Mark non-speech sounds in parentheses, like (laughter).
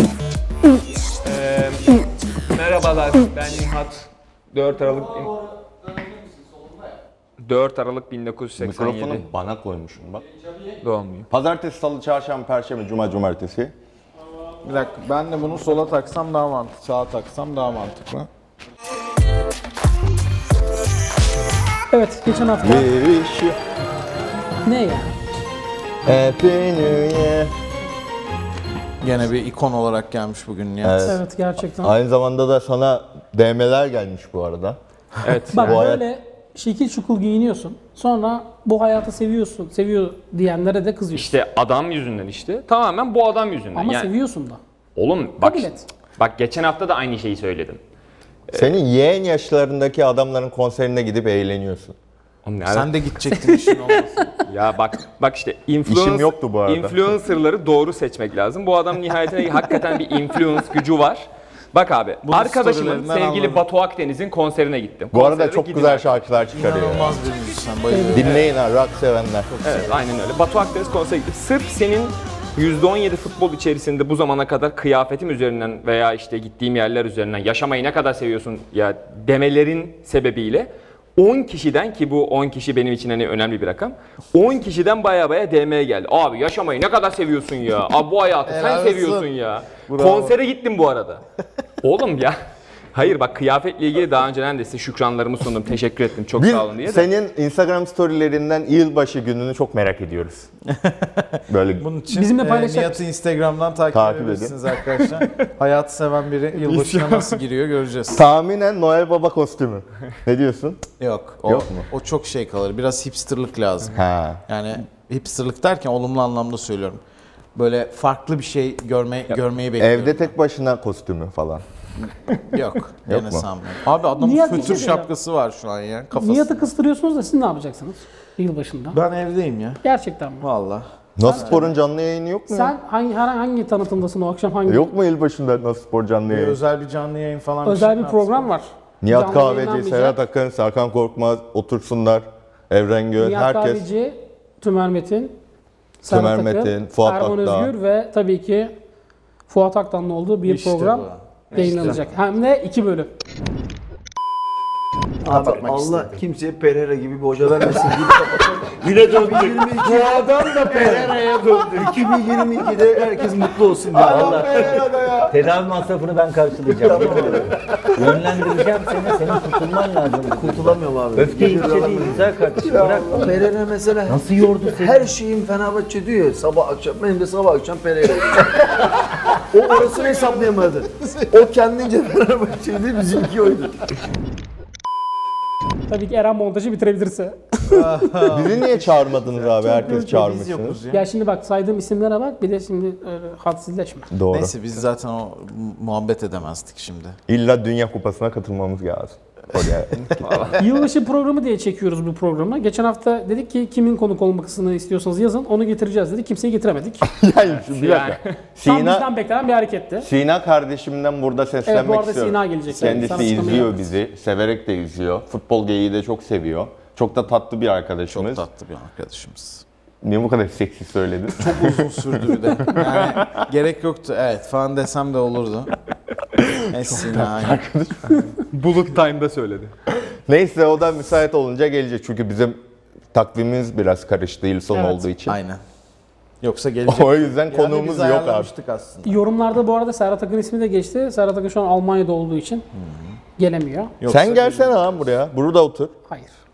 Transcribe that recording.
Ee, merhabalar, ben Nihat. 4 Aralık... 4 Aralık 1987 Mikrofonu bana koymuşum bak. doğumluyum. Pazartesi, salı, çarşamba, perşembe, cuma, cumartesi. Bir dakika ben de bunu sola taksam daha mantıklı. Sağa taksam daha mantıklı. Evet geçen hafta We wish you ne ya? happy new year. Gene bir ikon olarak gelmiş bugün ya. Evet. Evet gerçekten. Aynı zamanda da sana DM'ler gelmiş bu arada. Evet. Bak Bu hayat- böyle şekil şukul giyiniyorsun. Sonra bu hayatı seviyorsun, seviyor diyenlere de kızıyorsun. İşte adam yüzünden işte. Tamamen bu adam yüzünden. Ama yani, seviyorsun da. Oğlum bak, Kabul et. bak geçen hafta da aynı şeyi söyledim. Senin yeğen yaşlarındaki adamların konserine gidip eğleniyorsun. Oğlum ne Sen de gidecektin işin (laughs) olmasın. Ya bak bak işte influence, İşim yoktu bu arada. influencerları doğru seçmek lazım. Bu adam (laughs) nihayetinde hakikaten bir influence gücü var. Bak abi Bunu arkadaşımın storylerinden sevgili anladım. Batu Akdeniz'in konserine gittim. Bu arada Konsere çok gidin güzel abi. şarkılar çıkarıyor. İnanılmaz bir müzisyen bayılıyorum. Dinleyin ha rock sevenler. Evet aynen öyle. Batu Akdeniz konsere gittim. Sırf senin %17 futbol içerisinde bu zamana kadar kıyafetim üzerinden veya işte gittiğim yerler üzerinden yaşamayı ne kadar seviyorsun ya demelerin sebebiyle 10 kişiden ki bu 10 kişi benim için hani önemli bir rakam. 10 kişiden baya baya DM'ye geldi. Abi yaşamayı ne kadar seviyorsun ya. Abi bu hayatı sen Helal seviyorsun olsun. ya. Konsere gittim (laughs) bu arada. Oğlum ya. Hayır bak kıyafetle ilgili daha önceden de size şükranlarımı sundum. Teşekkür ettim. Çok Biz sağ olun diye de. senin Instagram storylerinden yılbaşı gününü çok (laughs) merak ediyoruz. Böyle Bunun için Bizimle e, paylaşacak Nihat'ı Instagram'dan takip, Takip edebilirsiniz (laughs) arkadaşlar. Hayatı seven biri yılbaşına nasıl giriyor göreceğiz. tahminen Noel Baba kostümü. Ne (laughs) diyorsun? Yok. O, Yok mu? o çok şey kalır. Biraz hipsterlık lazım. Ha. Yani hipsterlık derken olumlu anlamda söylüyorum. Böyle farklı bir şey görme, görmeyi bekliyorum. Evde tek başına kostümü falan. Yok. Gene mu? sanmıyorum. Abi adamın Nihat bir şey fütür diyeceğim. şapkası var şu an ya. Kafası. Nihat'ı kıstırıyorsunuz da siz ne yapacaksınız yılbaşında? Ben evdeyim ya. Gerçekten mi? Vallahi. Naspor'un canlı yayını yok mu? ya? Sen hangi her- hangi tanıtımdasın o akşam hangi? Yok mu yılbaşında Naspor canlı yayını? Özel bir canlı yayın falan. Özel şey bir program var. Nihat Canlı Kahveci, yayınlanmayacak. Serhat Akın, Serkan Korkmaz, Otursunlar, Evren Göğen, Nihat herkes. Kahveci, Tümer Metin, Serhat Tümer Akın, Metin, Fuat Erman Akdağ. Özgür ve tabii ki Fuat Aktan'la olduğu bir İşte program yayınlanacak. Hem de iki bölüm. Abi Allah kimseye Pereira gibi bir hoca vermesin. Gibi kapatalım. Yine döndük. Bu adam da Pereira'ya döndü. 2022'de herkes mutlu olsun. Ya, Allah. Tedavi masrafını ben karşılayacağım. Yönlendireceğim seni, senin kurtulman lazım. Kurtulamıyorum abi. Öfke hiçbir şey değil, güzel kardeşim. Bırak. Pereira mesela Nasıl yordu seni? her şeyim Fenerbahçe diyor ya, sabah akşam. Benim de sabah akşam Pereira. o orasını hesaplayamadı. O kendince Fenerbahçe'ydi bizimki oydu. Tabii ki Eren montajı bitirebilirse. Bizi niye çağırmadınız abi? Herkes Biz çağırmışsınız. yokuz ya. ya şimdi bak saydığım isimlere bak bir de şimdi öyle hadsizleşme. Doğru. Neyse biz zaten o mu- muhabbet edemezdik şimdi. İlla Dünya Kupası'na katılmamız lazım. (laughs) Oraya. Yılbaşı programı diye çekiyoruz bu programı. Geçen hafta dedik ki kimin konuk olmasını istiyorsanız yazın onu getireceğiz dedi. Kimseyi getiremedik. yani şu bir dakika. Tam Sina, bizden beklenen bir hareketti. Sina kardeşimden burada seslenmek Evet, bu arada istiyorum. Sina gelecek. Evet, sana Kendisi açıklamayı izliyor yaptı. bizi. Severek de izliyor. Futbol geyiği de çok seviyor. Çok da tatlı bir Çok arkadaşımız. tatlı bir arkadaşımız. Niye bu kadar seksi söyledin? Uzun sürdü bir de. Yani gerek yoktu. Evet falan desem de (laughs) olurdu. Esina. Bullet Time'da söyledi. Neyse o da müsait olunca gelecek. Çünkü bizim takvimimiz biraz karıştı yıl sonu Evet. olduğu için. Aynen. (laughs) Yoksa gelecek. (laughs) O yüzden konuğumuz yok abi. abi. aslında. Yorumlarda bu arada Serhat Akın ismi de geçti. Serhat Akın şu an Almanya'da olduğu için gelemiyor. Yoksa Sen gelsene abi buraya. Burada otur. Hayır.